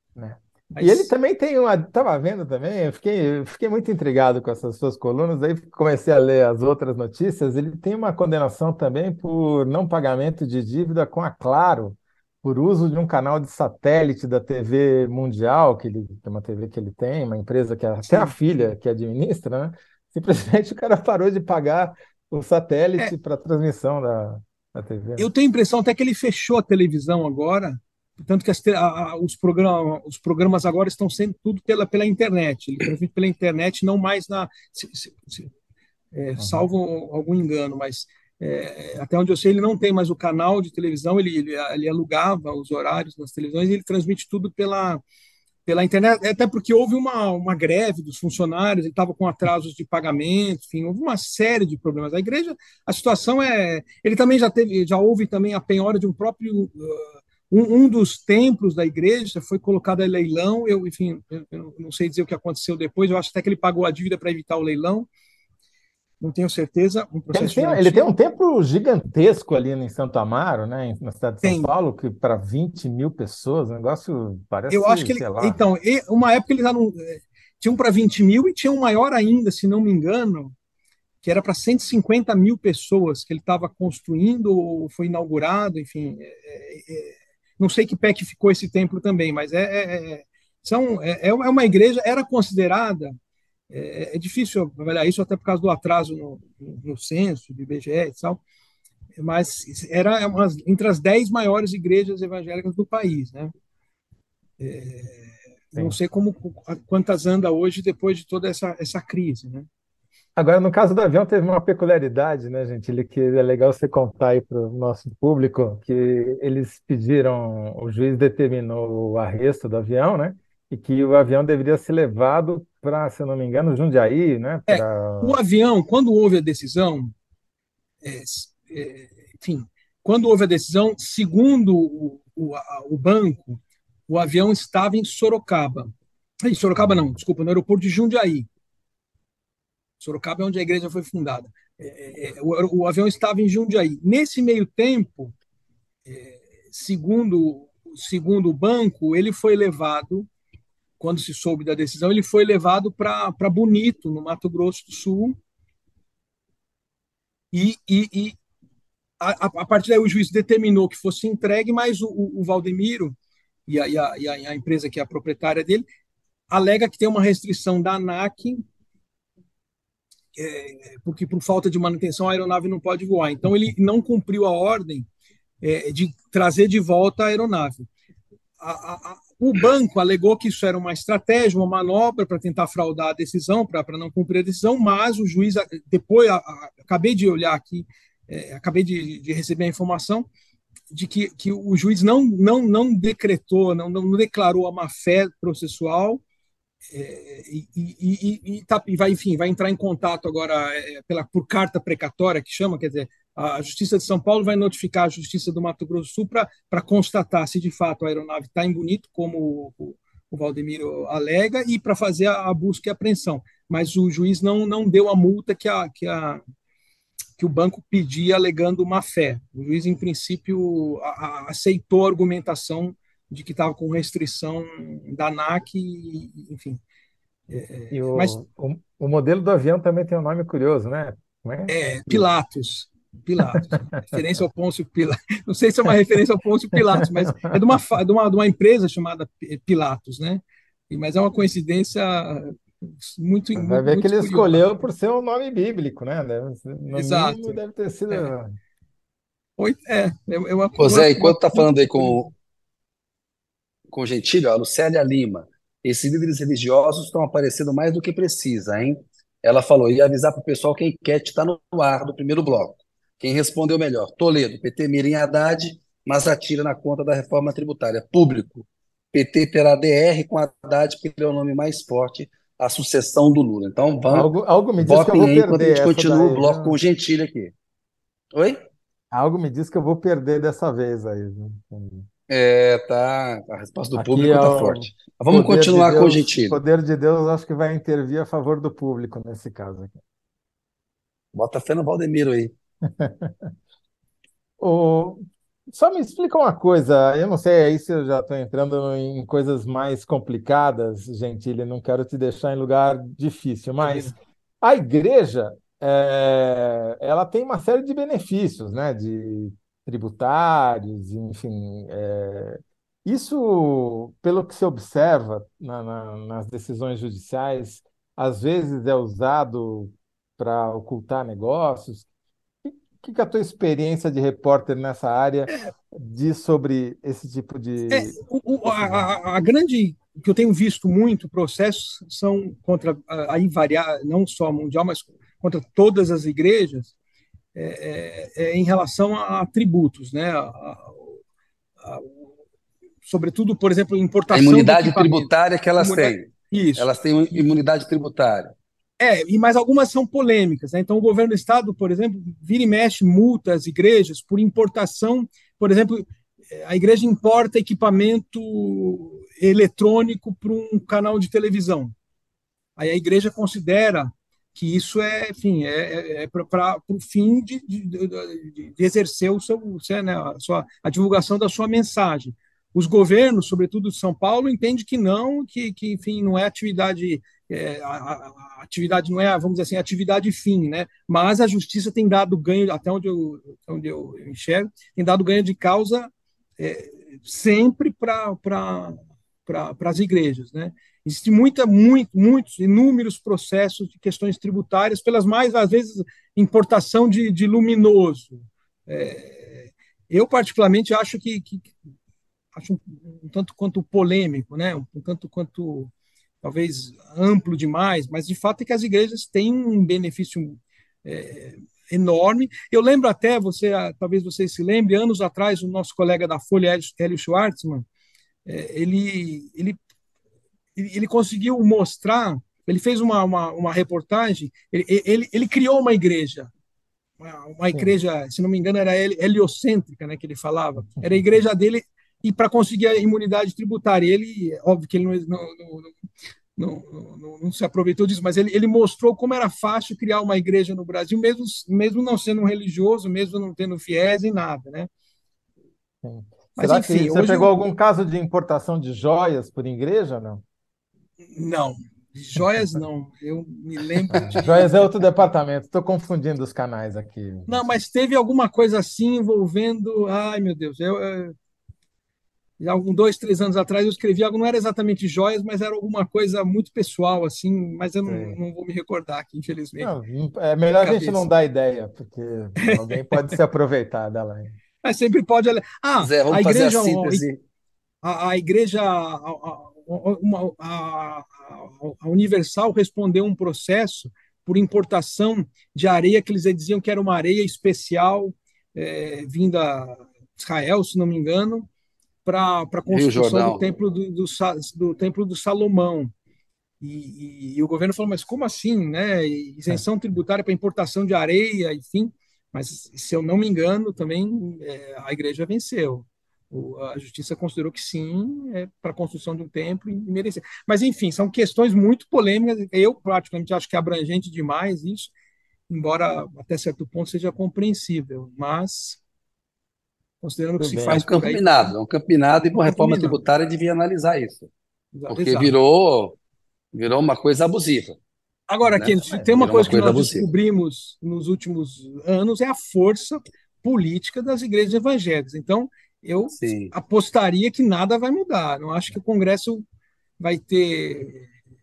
É. Mas... E ele também tem uma. Estava vendo também, eu fiquei, eu fiquei muito intrigado com essas suas colunas, aí comecei a ler as outras notícias. Ele tem uma condenação também por não pagamento de dívida com a Claro por uso de um canal de satélite da TV Mundial, que ele é uma TV que ele tem, uma empresa que é, até a filha que administra, né? Simplesmente o cara parou de pagar o satélite é. para transmissão da, da TV. Né? Eu tenho a impressão até que ele fechou a televisão agora, tanto que as, a, a, os, programas, os programas agora estão sendo tudo pela, pela internet. Ele transmite pela internet, não mais na. Se, se, se, é, uhum. Salvo algum engano, mas é, até onde eu sei, ele não tem mais o canal de televisão, ele, ele, ele alugava os horários nas televisões e ele transmite tudo pela, pela internet, até porque houve uma, uma greve dos funcionários, ele estava com atrasos de pagamento, enfim, houve uma série de problemas. A igreja, a situação é. Ele também já teve, já houve também a penhora de um próprio. Uh, um, um, dos templos da igreja foi colocado a leilão. Eu, enfim, eu, eu não sei dizer o que aconteceu depois, eu acho até que ele pagou a dívida para evitar o leilão não tenho certeza. Um ele, tem, ele, tem, um templo gigantesco ali em Santo Amaro, né, na cidade de São tem. Paulo, que para 20 mil pessoas, o negócio parece. Eu acho que ele. Então, uma época ele não, eh, tinha um para 20 mil e tinha um maior ainda, se não me engano, que era para 150 mil pessoas que ele estava construindo ou foi inaugurado, enfim. É, é, não sei que pé que ficou esse templo também, mas é, é, é são, é, é uma igreja, era considerada é, é, difícil avaliar isso, até por causa do atraso no, no censo, do IBGE e tal, mas era uma, entre as dez maiores igrejas evangélicas do país. Né? É, não sei como quantas anda hoje depois de toda essa, essa crise. Né? Agora, no caso do avião, teve uma peculiaridade, né, gente? Ele, que é legal você contar aí para o nosso público que eles pediram, o juiz determinou o arresto do avião, né? E que o avião deveria ser levado para, se eu não me engano, Jundiaí, né? É, pra... É, o avião, quando houve a decisão, é, é, enfim, quando houve a decisão, segundo o, o, a, o, banco, o avião estava em Sorocaba. Em Sorocaba não, desculpa, no aeroporto de Jundiaí. Sorocaba é onde a igreja foi fundada. É, é, o, o, avião estava em Jundiaí. Nesse meio tempo, segundo, segundo o banco, ele foi levado quando se soube da decisão, ele foi levado para Bonito, no Mato Grosso do Sul. E, e, e a, a, partir daí o juiz determinou que fosse entregue, mas o, o, o Valdemiro e a, e, a, e a, empresa que é a proprietária dele alega que tem uma restrição da ANAC, é, porque por falta de manutenção a aeronave não pode voar. Então ele não cumpriu a ordem é, de trazer de volta a aeronave. A, o banco alegou que isso era uma estratégia, uma manobra para tentar fraudar a decisão, para não cumprir a decisão, mas o juiz, depois, a, a, acabei de olhar aqui, é, acabei de, de, receber a informação de que, que o juiz não, não, não decretou, não, não declarou a má-fé processual, é, e, e, e, tá, e, vai, enfim, vai entrar em contato agora é, pela, por carta precatória, que chama, quer dizer, a Justiça de São Paulo vai notificar a Justiça do Mato Grosso do Sul para constatar se de fato a aeronave está em Bonito, como o, o Valdemiro alega, e para fazer a, a, busca e apreensão. Mas o juiz não, não deu a multa que, a, que, a, que o banco pedia alegando má fé. O juiz, em princípio, a, aceitou a argumentação de que estava com restrição da ANAC, enfim. E o, Mas, o, o, modelo do avião também tem um nome curioso, né? É, é Pilatos. Pilatos. referência ao Pôncio Pilatos. Não sei se é uma referência ao Pôncio Pilatos, mas é de uma, de uma, de uma empresa chamada Pilatos, né? Mas é uma coincidência muito Vai ver muito que ele curiosa. escolheu por ser um nome bíblico, né? Deve, no Exato. deve ter sido. É, é, é uma, Ô Zé, enquanto tá falando aí com, com o Gentilho, a Lucélia Lima, esses líderes religiosos estão aparecendo mais do que precisa, hein? Ela falou, ia avisar para o pessoal que a enquete está no ar do primeiro bloco. Quem respondeu melhor? Toledo, PT Mirim Haddad, mas atira na conta da reforma tributária. Público, PT terá DR com Haddad, porque ele é o nome mais forte, a sucessão do Lula. Então, vamos, algo, algo me diz que eu vou aí quando a gente continua daí, o bloco né? com o Gentili aqui. Oi? Algo me diz que eu vou perder dessa vez aí. É, tá. A resposta do Aqui público está é forte. Vamos continuar de Deus, com o Gentili. O poder de Deus acho que vai intervir a favor do público nesse caso aqui. Bota fé no Valdemiro aí. o... Só me explica uma coisa, eu não sei aí se eu já estou entrando em coisas mais complicadas, Gentili, não quero te deixar em lugar difícil, mas a igreja é, ela tem uma série de benefícios, né? De tributários, enfim. É, isso, pelo que se observa na, na, nas decisões judiciais, às vezes é usado para ocultar negócios. O que, que, a tua experiência de repórter nessa área diz sobre esse tipo de. É, o, a, a, grande. que eu tenho visto muito processos são contra a invariar, não só mundial, mas contra todas as igrejas, é, é, é, em relação a, tributos, né? A, a, sobretudo, por exemplo, importação. A imunidade tributária que elas têm. Isso. Elas têm imunidade tributária. É, e mais algumas são polêmicas. Né? Então, o governo do Estado, por exemplo, vira e mexe multa as igrejas por importação. Por exemplo, a igreja importa equipamento eletrônico para um canal de televisão. Aí a igreja considera que isso é, enfim, é, é, é para o fim de, de, de, exercer o seu, né, a, sua, a divulgação da sua mensagem. Os governos, sobretudo de São Paulo, entendem que não, que, que enfim, não é atividade, é, a, a, atividade não é, vamos dizer assim, atividade fim, né? Mas a justiça tem dado ganho, até onde eu, onde eu enxergo, tem dado ganho de causa é, sempre para para as igrejas, né? Existe muita, muito, muitos, inúmeros processos de questões tributárias, pelas mais, às vezes, importação de, de luminoso. É, eu, particularmente, acho que, que acho um, um, tanto quanto polêmico, né? um tanto quanto, talvez, amplo demais, mas, de fato, é que as igrejas têm um benefício é, enorme. Eu lembro até, você, talvez você se lembre, anos atrás, o nosso colega da Folha, Hélio Schwartzman, é, ele, ele ele conseguiu mostrar, ele fez uma, uma, uma reportagem, ele, ele, ele, criou uma igreja, uma, uma igreja, se não me engano, era heliocêntrica, né, que ele falava, era a igreja dele, e para conseguir a imunidade tributária, ele, óbvio que ele não, não, não, não, se aproveitou disso, mas ele, ele mostrou como era fácil criar uma igreja no Brasil, mesmo, mesmo não sendo um religioso, mesmo não tendo fiéis e nada, né? Mas, Será enfim, que você pegou eu... algum caso de importação de joias por igreja, não? Não, joias não. Eu me lembro de. Joias é outro departamento, estou confundindo os canais aqui. Não, mas teve alguma coisa assim envolvendo. Ai, meu Deus, eu. eu... Já alguns dois, três anos atrás eu escrevi algo, não era exatamente joias, mas era alguma coisa muito pessoal, assim, mas eu não, não vou me recordar aqui, infelizmente. Não, é melhor a gente não dar ideia, porque alguém pode se aproveitar dela. Mas sempre pode. Ah, Zé, a igreja. A, a, igreja. A, uma, a, a Universal respondeu um processo por importação de areia que eles diziam que era uma areia especial é, vinda de Israel, se não me engano, para a construção do templo do, do, do, templo do Salomão. E, e, e, o governo falou, mas como assim, né? Isenção tributária para importação de areia, enfim. Mas, se eu não me engano, também é, a igreja venceu a justiça considerou que sim, é para a construção de um templo e merecer. Mas, enfim, são questões muito polêmicas. Eu, praticamente, acho que é abrangente demais isso, embora até certo ponto seja compreensível. Mas, considerando que se faz. É um campo minado, é um campo minado e, com a reforma tributária, devia analisar isso. Porque Exato. virou Virou uma coisa abusiva. Agora, né? tem uma coisa que coisa nós abusiva. descobrimos nos últimos anos é a força política das igrejas evangélicas. Então, eu Sim. apostaria que nada vai mudar. Não acho que o Congresso vai ter